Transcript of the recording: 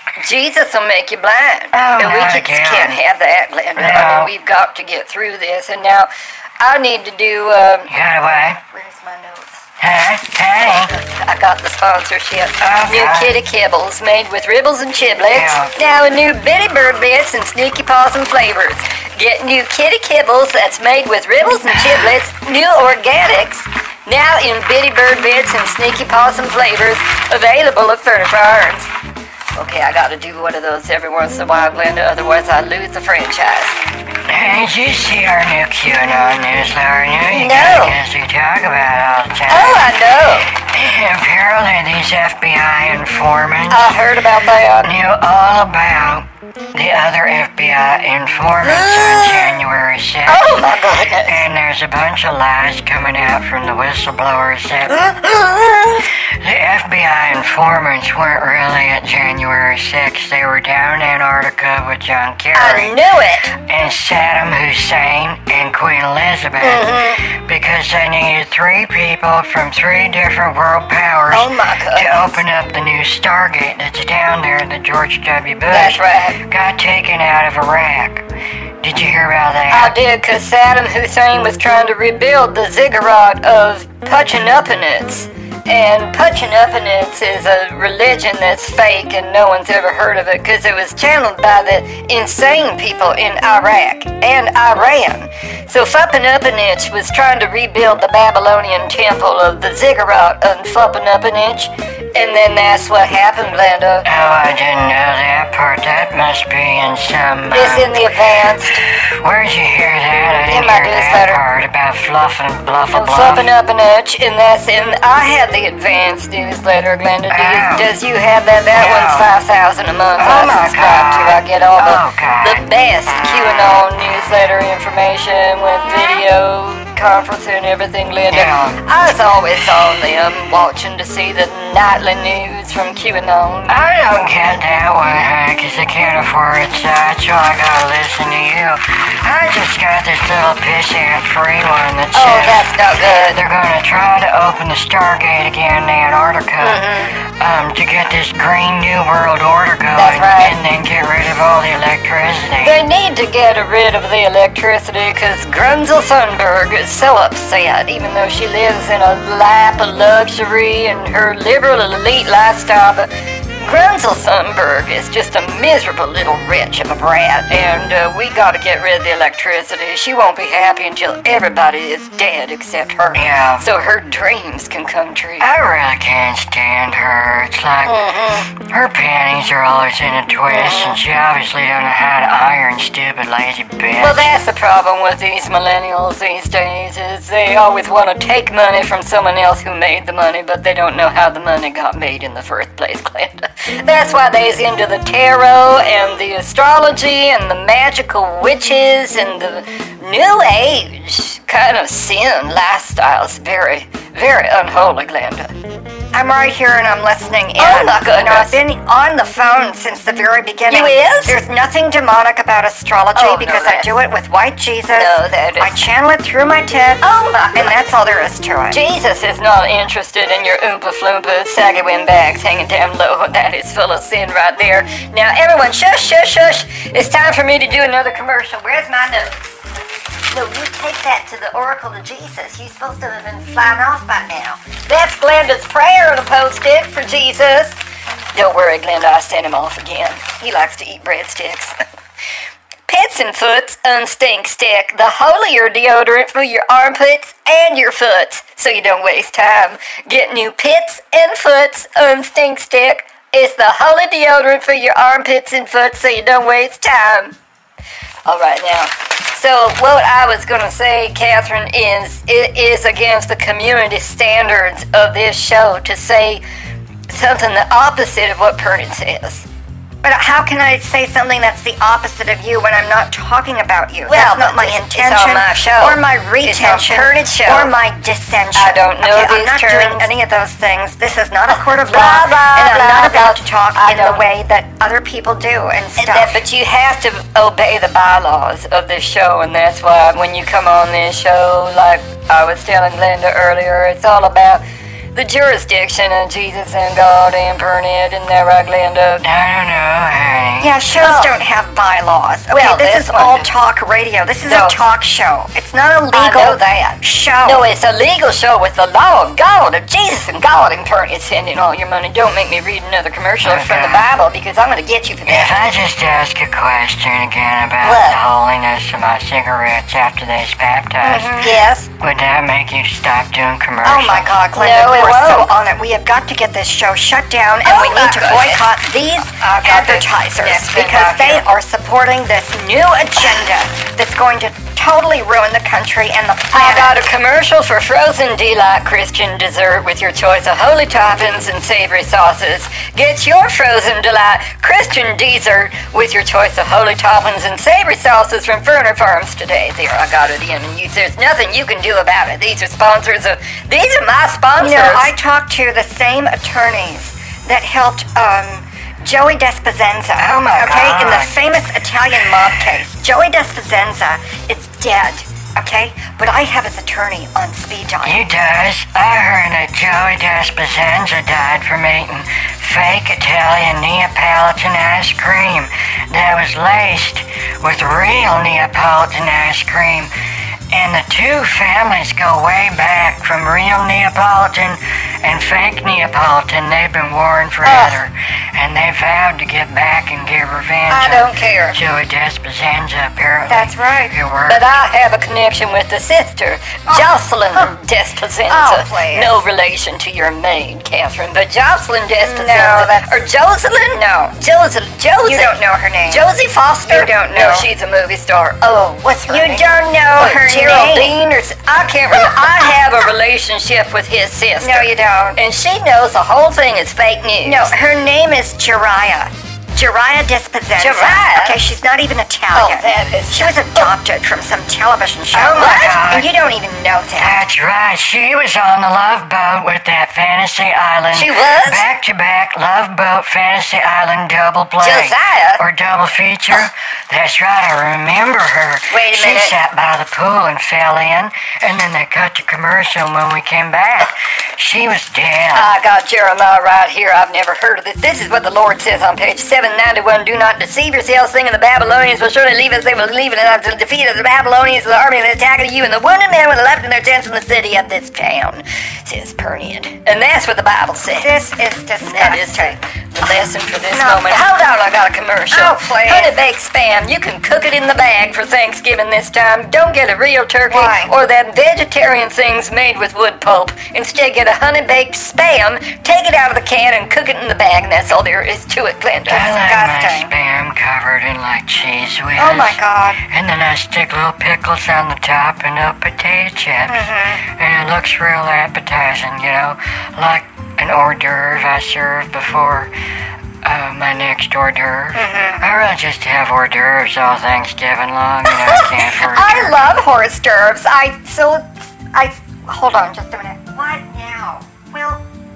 Jesus will make you blind. Oh, and we my just God. can't have that, Glenda. I No. mean, we've got to get through this. And now I need to do. Um, You got away? Where's my notes? Hey, hey. I got the sponsorship. Okay. New kitty kibbles made with ribbles and chiblets. Yeah. Now a new bitty bird bits and sneaky possum flavors. Get new kitty kibbles that's made with ribbles and chiblets. New organics. Now in bitty bird bits and sneaky possum flavors. Available at Furniture Farms. Okay, I gotta do one of those every once in a while, Glenda. Otherwise, I lose the franchise. Hey, did you see our new QAnon newsletter? No. You guys we talk about it all the Oh, time. I know. Apparently, these FBI informants I heard about that. knew all about the other FBI informants on January 6th. Oh my goodness. And there's a bunch of lies coming out from the whistleblowers that the FBI informants weren't really at January 6th. They were down in Antarctica with John I Kerry. knew it. and Saddam Hussein and Queen Elizabeth Uh-huh. because they needed three people from three different world powers Oh my to goodness. open up the new Stargate that's down there that George W. Bush That's right. got taken out of Iraq. Did you hear about I that? did, because Saddam Hussein was trying to rebuild the ziggurat of Putchinupinets And punching up in it is a religion that's fake and no one's ever heard of it because it was channeled by the insane people in Iraq and Iran. So Fuppanupinich was trying to rebuild the Babylonian temple of the ziggurat on Fuppanupinich, and then that's what happened, Lando. Oh, I didn't know that part. That must be in some. It's um, in the advanced. Where'd you hear that? I In didn't my hear that newsletter. part about fluff and bluff I'm and bluff. flipping up an itch, and that's in. I had the advanced newsletter, Glenda. Do you, Ow. does you have that? That No. one's five thousand a month. Oh, I my subscribe to. I get all the Oh, God. the best QAnon newsletter information with video conference and everything, Linda. Yeah. I was always on them, watching to see the nightly news from QAnon. I don't get that one, huh? 'cause I can't afford it, so that's why I gotta listen to you. I just got this little pissant free one that Oh, says that's not good. they're gonna try to open the Stargate again in Antarctica um, to get this green new world order going That's right. and then get rid of all the electricity. They need to get rid of the electricity because Grunzel Sundberg is so upset, even though she lives in a lap of luxury and her liberal elite lifestyle. But Grunzel Sundberg is just a miserable little wretch of a brat, and uh, we gotta get rid of the electricity. She won't be happy until everybody is dead except her. Yeah. So her dreams can come true. I really can't stand her. It's like her panties are always in a twist, and she obviously don't know how to iron, stupid lazy bitch. Well, that's the problem with these millennials these days is they always want to take money from someone else who made the money, but they don't know how the money got made in the first place, Glenda. That's why they's into the tarot and the astrology and the magical witches and the new age kind of sin lifestyles. Very, very unholy, Glenda. I'm right here and I'm listening in. Oh, my goodness. You know, I've been on the phone since the very beginning. You is? There's nothing demonic about astrology Oh, no, because I that's- do it with white Jesus. No, that is- I channel it through my tits. Oh, my And that's all there is to it. Jesus is not interested in your oompa floompa saggy wind bags hanging down low. That is full of sin right there. Now, everyone, shush, shush, shush. It's time for me to do another commercial. Where's my notes? no, you take that to the Oracle of Jesus. You're supposed to have been flying off by now. That's Glenda's prayer on a post-it for Jesus. Don't worry, Glenda, I sent him off again. He likes to eat breadsticks. Pets and Foots Unstink Stick, the holier deodorant for your armpits and your foots, so you don't waste time. Get new Pits and Foots Unstink Stick. It's the holy deodorant for your armpits and foots, so you don't waste time. All right now. So what I was gonna say, Catherine, is it is against the community standards of this show to say something the opposite of what Pernin says. But how can I say something that's the opposite of you when I'm not talking about you? Well, that's not my it's- it's on intention my show. or my It's on retention Pernod's show. or my dissension. I don't know okay, these I'm not terms. doing any of those things. This is not a court of law, Blah, blah, and I'm blah, not about blah. to talk I in the don't- way that other people do and And uh, stuff. that- but you have to obey the bylaws of this show, and that's why when you come on this show, like I was telling Glenda earlier, it's all about the jurisdiction of Jesus and God and Pernin, and that right, Glenda? I don't know, honey. yeah, shows Oh. don't have bylaws. Okay, Well, this, this is one all did. talk radio. This is No. a talk show. It's not a I legal know that. show. No, it's a legal show with the law of God, of Jesus and God, and per- it's sending all your money. Don't make me read another commercial from the Bible because I'm going to get you for If that. I just ask a question again about What? the holiness of my cigarettes after they're baptized, Yes. would that make you stop doing Mm-hmm. Oh commercials? my God, Glenda, No, it you are so won't. on it. We have got to get this show shut down, and Oh, we need my to goodness. Uh, boycott these I've got this advertisers next thing because out they here. are supporting this new agenda that's going to totally ruin the country and the I planet. got a commercial for frozen delight Christian dessert with your choice of holy toppings and savory sauces. Get your frozen delight Christian dessert with your choice of holy toppings and savory sauces from Furner Farms today. There, I got it in, and you, there's nothing you can do about it. These are sponsors of. These are my sponsors. You know, I talked to the same attorneys that helped um, Joey Desposenza. Oh, my Okay, in the God. famous Italian mob case, Joey Desposenza is dead. Okay, but I have his attorney on speed dial. You does? I heard that Joey Desposenza died from eating fake Italian Neapolitan ice cream that was laced with real Neapolitan ice cream. And the two families go way back from real Neapolitan and fake Neapolitan, they've been warring forever, and they vowed to get back and get revenge. Ah. I on don't care. Joey Desposanza, apparently. That's right. It worked. But I have a connection with the sister, Jocelyn Desposenza. Oh, please. no relation to your maid, Catherine, but Jocelyn Desposenza. No, that's- Or Jocelyn? No. Jocelyn. Josie. You don't know her name. Josie Foster? You don't No, know. she's a movie star. Oh, what's her You name? don't know What, her name. Geraldine or s- I can't remember. I have a relationship with his sister. No, you don't. And she knows the whole thing is fake news. No, her name is Jiraiya. Jiraiya Desposenza. Jiraiya? Okay, she's not even Italian. Oh, that is- She was adopted from some television show. Oh, my God. And you don't even know that. That's right. She was on the Love Boat with that Fantasy Island. She was? Back to back Love Boat Fantasy Island double play. Josiah? Or double feature. That's right. I remember her. Wait a she minute. sat by the pool and fell in, and then they cut the commercial when we came back. She was dead. I got Jeremiah right here. I've never heard of this. This is what the Lord says on page 791. Do not deceive yourselves, thinking the Babylonians will surely leave us. They will leave it and the defeat of the Babylonians, the army that attacked you, and the wounded men were left in their tents in the city of this town, says Pernian. And that's what the Bible says. This is That is disgusting. the lesson for this No. moment. Hold on, I got a commercial. Oh, please. Honey baked spam. You can cook it in the bag for Thanksgiving this time. Don't get a real turkey Why? or them vegetarian things made with wood pulp. Instead, get a honey baked spam, take it out of the can, and cook it in the bag, and that's all there is to it, Glenda. I like disgusting. my spam covered in like cheese whiz. Oh my god. And then I stick little pickles on the top and little potato chips. And it looks real appetizing, you know, like an hors d'oeuvre I serve before uh, my next hors d'oeuvre. I really just have hors d'oeuvres all Thanksgiving long, you know, I can't for I love horse derves. I so I hold on just a minute. What now? Well,